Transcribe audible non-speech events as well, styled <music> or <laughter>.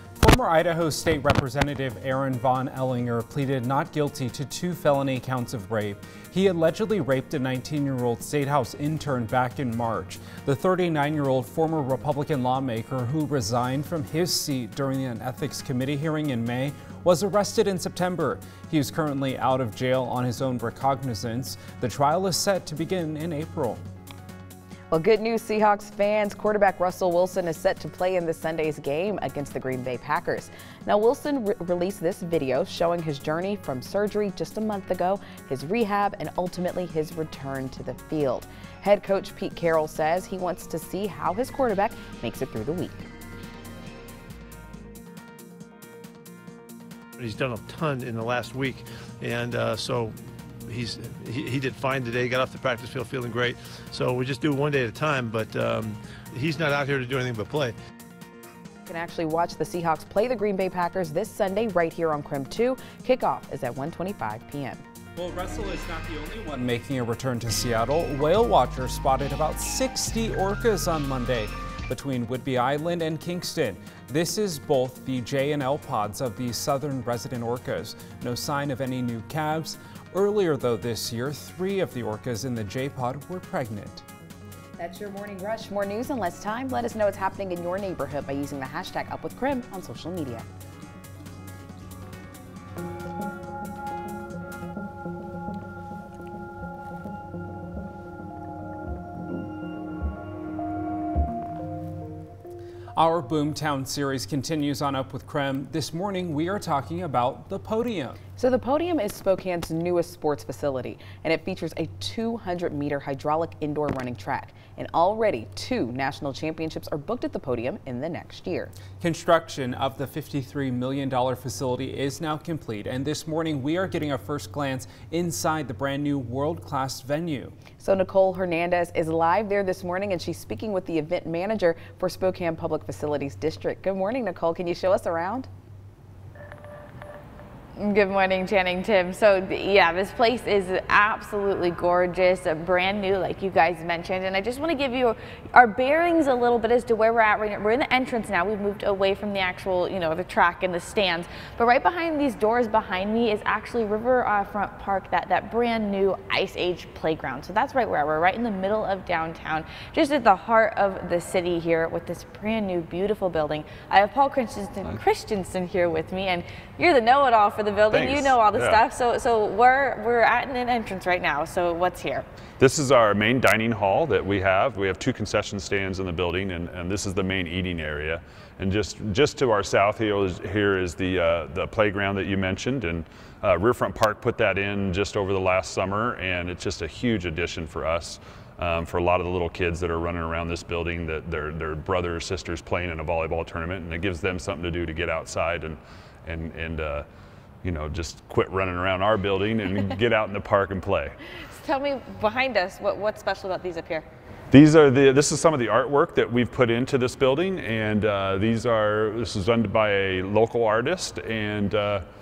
Former Idaho State Representative Aaron Von Ehlinger pleaded not guilty to two felony counts of rape. He allegedly raped a 19 year old State House intern back in March. The 39 year old former Republican lawmaker who resigned from his seat during an ethics committee hearing in May was arrested in September. He is currently out of jail on his own recognizance. The trial is set to begin in April. Well, good news, Seahawks fans. Quarterback Russell Wilson is set to play in this Sunday's game against the Green Bay Packers. Now, Wilson re released this video showing his journey from surgery just a month ago, his rehab, and ultimately his return to the field. Head coach Pete Carroll says he wants to see how his quarterback makes it through the week. He's done a ton in the last week, and uh, so he's he, he, did fine today. Got off the practice field feeling great. So we just do one day at a time. But um, he's not out here to do anything but play. You can actually watch the Seahawks play the Green Bay Packers this Sunday right here on KREM 2. Kickoff is at 1:25 p.m. Well, Russell is not the only one making a return to Seattle. Whale watchers spotted about 60 orcas on Monday between Whidbey Island and Kingston. This is both the J and L pods of the southern resident orcas. No sign of any new calves. Earlier, though, this year, three of the orcas in the J pod were pregnant. That's your morning rush. More news in less time. Let us know what's happening in your neighborhood by using the hashtag UpWithKREM on social media. Our Boomtown series continues on Up with KREM. This morning we are talking about the podium. So the podium is Spokane's newest sports facility and it features a 200 meter hydraulic indoor running track. And already two national championships are booked at the podium in the next year. Construction of the $53 million facility is now complete and this morning we are getting a first glance inside the brand new world-class venue. So Nicole Hernandez is live there this morning and she's speaking with the event manager for Spokane Public Facilities District. Good morning, Nicole. Can you show us around? Good morning, Channing Tim. So yeah, this place is absolutely gorgeous, brand new, like you guys mentioned. And I just want to give you our bearings a little bit as to where we're at. Right now. We're in the entrance now. We've moved away from the actual, you know, the track and the stands. But right behind these doors behind me is actually Riverfront uh, Park, that, that brand new Ice Age playground. So that's right where we're right in the middle of downtown, just at the heart of the city here with this brand new, beautiful building. I have Paul Christensen, Christensen here with me, and you're the know-it-all for the building. Thanks. You know all the yeah. stuff. So, so we're we're at an entrance right now. So what's here? This is our main dining hall that we have. We have two concession stands in the building, and, and this is the main eating area. And just just to our south here is, here is the uh, the playground that you mentioned, and uh, Riverfront Park put that in just over the last summer, and it's just a huge addition for us. Um, for a lot of the little kids that are running around this building that their, their brothers sisters playing in a volleyball tournament and it gives them something to do to get outside and and and uh, you know just quit running around our building and <laughs> get out in the park and play. Tell me behind us what, what's special about these up here. These are the, this is some of the artwork that we've put into this building and uh, these are, this is done by a local artist and uh,